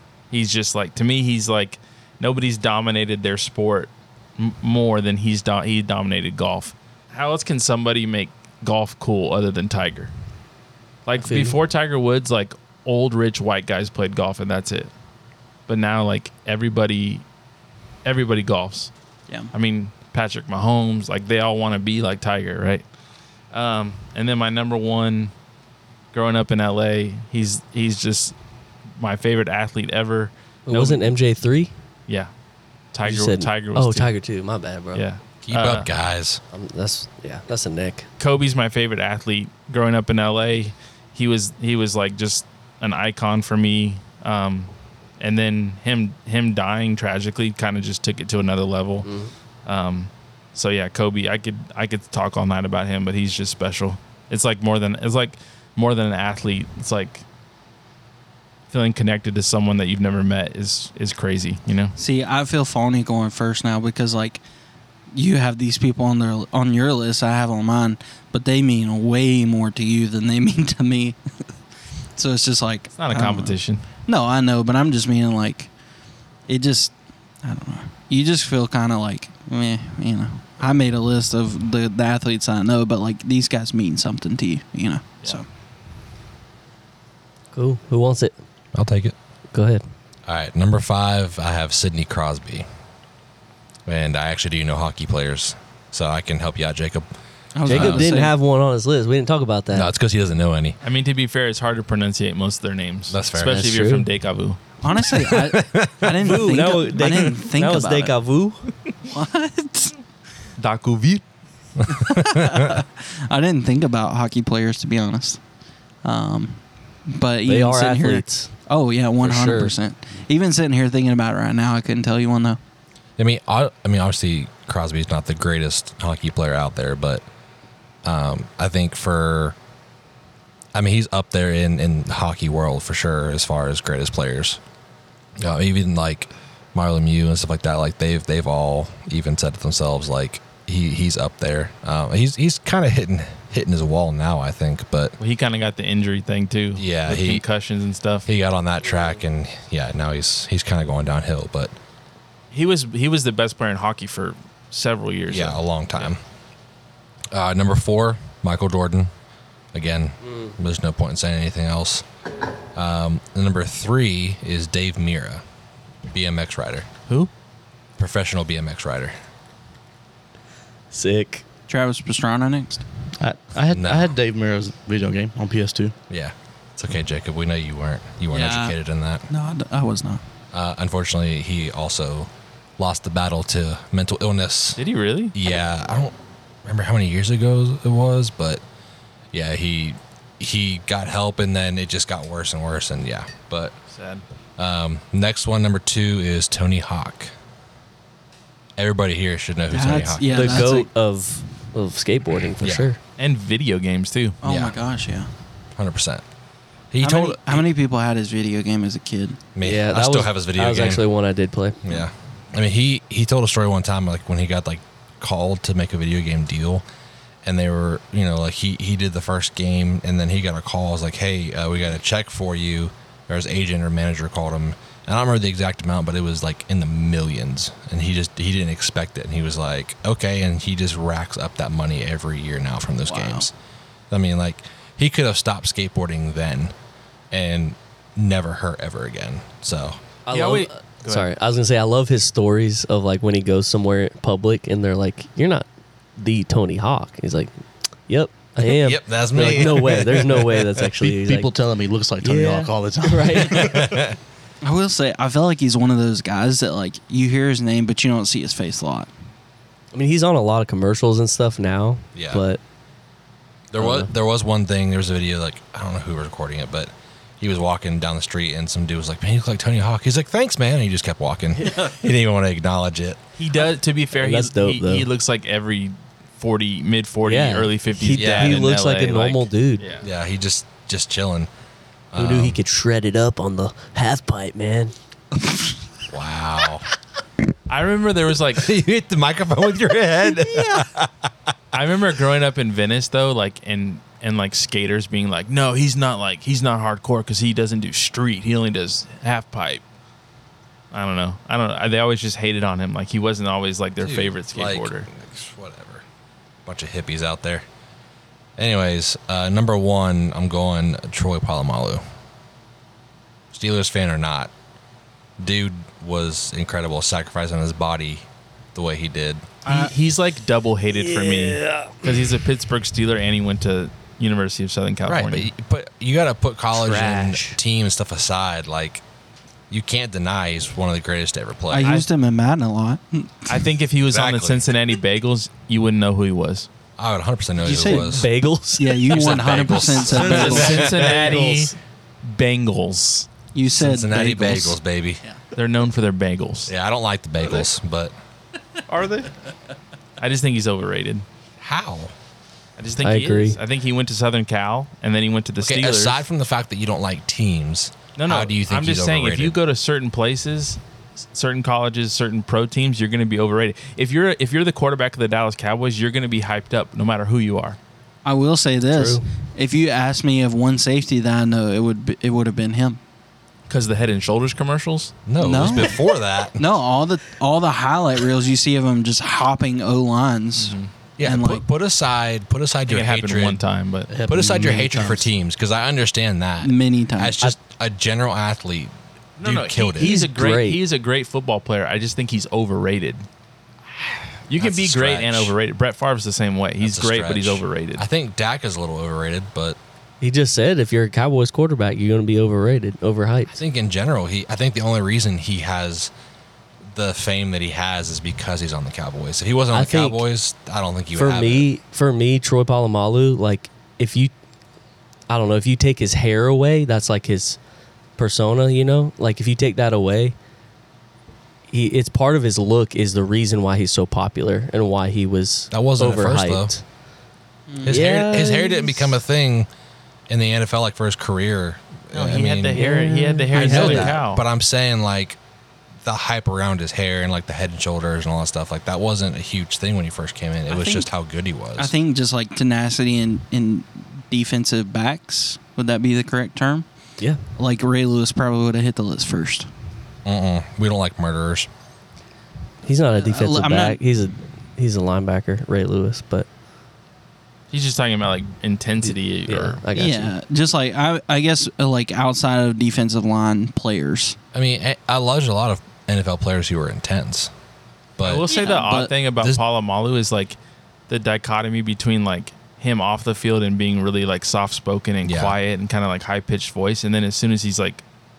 He's just like to me, he's like nobody's dominated their sport m- more than he's do- he dominated golf. How else can somebody make golf cool other than Tiger? Like feel you. before Tiger Woods, like old rich white guys played golf and that's it. But now like everybody everybody golfs. Yeah. I mean, Patrick Mahomes, like they all want to be like Tiger, right? Um, and then my number one, growing up in LA, he's he's just my favorite athlete ever. It wasn't MJ three. Yeah, You Tiger. said- Tiger was oh, two. Tiger two. My bad, bro. Yeah, Keep Uh, up, guys. Um, that's yeah. That's a Nick. Kobe's my favorite athlete. Growing up in LA, he was he was like just an icon for me. Um, and then him him dying tragically kind of just took it to another level. Um, so yeah, Kobe, I could I could talk all night about him, but he's just special. It's like more than it's like more than an athlete. It's like feeling connected to someone that you've never met is is crazy, you know? See, I feel phony going first now because like you have these people on their on your list, I have on mine, but they mean way more to you than they mean to me. so it's just like It's not a I don't know. competition. No, I know, but I'm just meaning like it just I don't know. You just feel kind of like meh, you know. I made a list of the, the athletes I know, but like these guys mean something to you, you know. So Cool. Who wants it? I'll take it. Go ahead. All right, number five, I have Sidney Crosby, and I actually do know hockey players, so I can help you out, Jacob. I was Jacob about to didn't say- have one on his list. We didn't talk about that. No, it's because he doesn't know any. I mean, to be fair, it's hard to pronunciate most of their names. That's fair. Especially That's if you're true. from Decavu. Honestly, I, I didn't think. no, I didn't think that was about it. deja vu. What? Dakovic. I didn't think about hockey players to be honest. Um, but They even are sitting here- athletes. oh yeah, one hundred percent. Even sitting here thinking about it right now, I couldn't tell you one though. I mean, I, I mean, obviously Crosby's not the greatest hockey player out there, but um, I think for, I mean, he's up there in in the hockey world for sure as far as greatest players. Uh, even like Marlon Mew and stuff like that. Like they've they've all even said to themselves like he he's up there. Um, he's he's kind of hitting hitting his wall now, I think, but. Well, he kind of got the injury thing too. Yeah, with he- concussions and stuff. He got on that track, and yeah, now he's he's kind of going downhill. But He was he was the best player in hockey for several years. yeah, a long time. Uh, number four, Michael Jordan. Again, there's no point in saying anything else. Um, and number three is Dave Mira, BMX rider, Who? professional BMX rider. Sick. Travis Pastrana next. I, I had No. I had Dave Mira's video game on PS2. Yeah, it's okay, Jacob. We know you weren't you weren't Yeah. educated in that. No, I, d- I was not. Uh, unfortunately, he also lost the battle to mental illness. Did he really? yeah, I don't remember how many years ago it was, but yeah, he he got help, and then it just got worse and worse, and yeah, but. Sad. Um, next one, number two, is Tony Hawk. Everybody here should know who Tony That's Hawk yeah. is. the that's goat like- of of skateboarding for Yeah. sure. And video games too. oh yeah. my gosh, yeah. 100%. He how told many, how many people had his video game as a kid? me, Yeah, I that still was, have his video That was game. actually one I did play. yeah. I mean, he, he told a story one time, like when he got like called to make a video game deal and they were, you know, like he, he did the first game and then he got a call. It's like, Hey, uh, we got a check for you. Or his agent or manager called him. And I don't remember the exact amount, but it was like in the millions. And he just, he didn't expect it. And he was like, okay. And he just racks up that money every year now from those Wow. games. I mean, like he could have stopped skateboarding then and never hurt ever again. So I Yeah, love, wait. uh, Go sorry, I was gonna say I love his stories of like when he goes somewhere public and they're like, "You're not the Tony Hawk." He's like, "Yep, I am." Yep, that's They're me. Like, no way. There's no way that's actually Pe- he's people like, telling me he looks like Tony Yeah. Hawk all the time. right. I will say, I feel like he's one of those guys that like you hear his name, but you don't see his face a lot. I mean, he's on a lot of commercials and stuff now. Yeah. But There was there was one thing. There was a video like I don't know who was recording it, but he was walking down the street and some dude was like, "Man, you look like Tony Hawk." He's like, "Thanks, man." And he just kept walking. He didn't even want to acknowledge it. He does. To be fair, Oh, That's he, dope, he, though. he looks like every forty, mid forty, yeah, early fifties. He, dad he in looks like a normal dude. Yeah. Yeah, he just just chilling. Who knew Um, he could shred it up on the half pipe, man? Wow, I remember there was like you hit the microphone with your head. I remember growing up in Venice though, like and and like skaters being like, no, he's not like he's not hardcore because he doesn't do street. He only does half pipe. I don't know. I don't. know. They always just hated on him. Like he wasn't always like their Dude, favorite like, skateboarder. whatever, bunch of hippies out there. Anyways, uh, number one, I'm going Troy Polamalu. Steelers fan or not, dude was incredible, sacrificing his body the way he did. he, he's like double hated for me because he's a Pittsburgh Steeler and he went to University of Southern California. Right, but, but you got to put college Trash. and team and stuff aside. Like, you can't deny he's one of the greatest to ever play. I used him in Madden a lot. Did I think if he was on the Exactly. Cincinnati Bagels, you wouldn't know who he was. I would 100% know you who say it was. bagels? Yeah, you one hundred percent said The bagels. Cincinnati Bengals. You said Cincinnati bagels. bagels. baby. Yeah. They're known for their bagels. I don't like the bagels, but Are they? I just think he's overrated. how? I just think I he agree. is. I think he went to Southern Cal and then he went to the Okay, Steelers. aside from the fact that you don't like teams, no, no. how do you think I'm he's just saying overrated? if you go to certain places, s- certain colleges, certain pro teams, you're going to be overrated. If you're if you're the quarterback of the Dallas Cowboys, you're going to be hyped up no matter who you are. I will say this: True. if you asked me of one safety that I know, it would be, it would have been him. Because the Head and Shoulders commercials. no, it No. was before that. No, all the all the highlight reels you see of him just hopping O lines. Mm-hmm. Yeah, and put, like put aside put I aside think your it happened hatred. one time, but Happened Put aside your many hatred for times. teams because I understand that. many times. As just a general athlete, dude killed he- it. He's a great, great. He is a great football player. I just think he's overrated. You can That's be a great and stretch. overrated. Brett Favre's the same way. He's That's a great, but he's stretch. overrated. I think Dak is a little overrated, but He just said if you're a Cowboys quarterback, you're going to be overrated, I overhyped. think in general, he. I think the only reason he has the fame that he has is because he's on the Cowboys. If he wasn't on I the think- Cowboys, I don't think you. For would have it. me, for me, Troy Polamalu, like if you, I don't know, if you take his hair away, that's like his persona, you know. Like if you take that away, he it's part of his look is the reason why he's so popular and why he was That wasn't at first, overhyped. though. his hair, his hair didn't Yes. become a thing in the NFL like for his career. No, I he had mean, the hair. He had the hair. I as know a that, cow. but I'm saying like the hype around his hair and like the head and shoulders and all that stuff like that wasn't a huge thing when he first came in. It I was think- just how good he was. I think just like tenacity and in defensive backs, would that be the correct term? Yeah, Like Ray Lewis probably would have hit the list first. Mm-mm. we don't like murderers. he's not a defensive I'm not- back. he's a he's a linebacker, Ray Lewis. But He's just talking about like intensity yeah, or I got you. yeah, just like I, I guess uh, like outside of defensive line players. I mean, eh, I, I loved a lot of NFL players who were intense, I will but say Yeah, the odd but thing about this- Palomalu is like the dichotomy between like him off the field and being really like soft spoken and Yeah. quiet and kind of like high pitched voice, and then as soon as he's like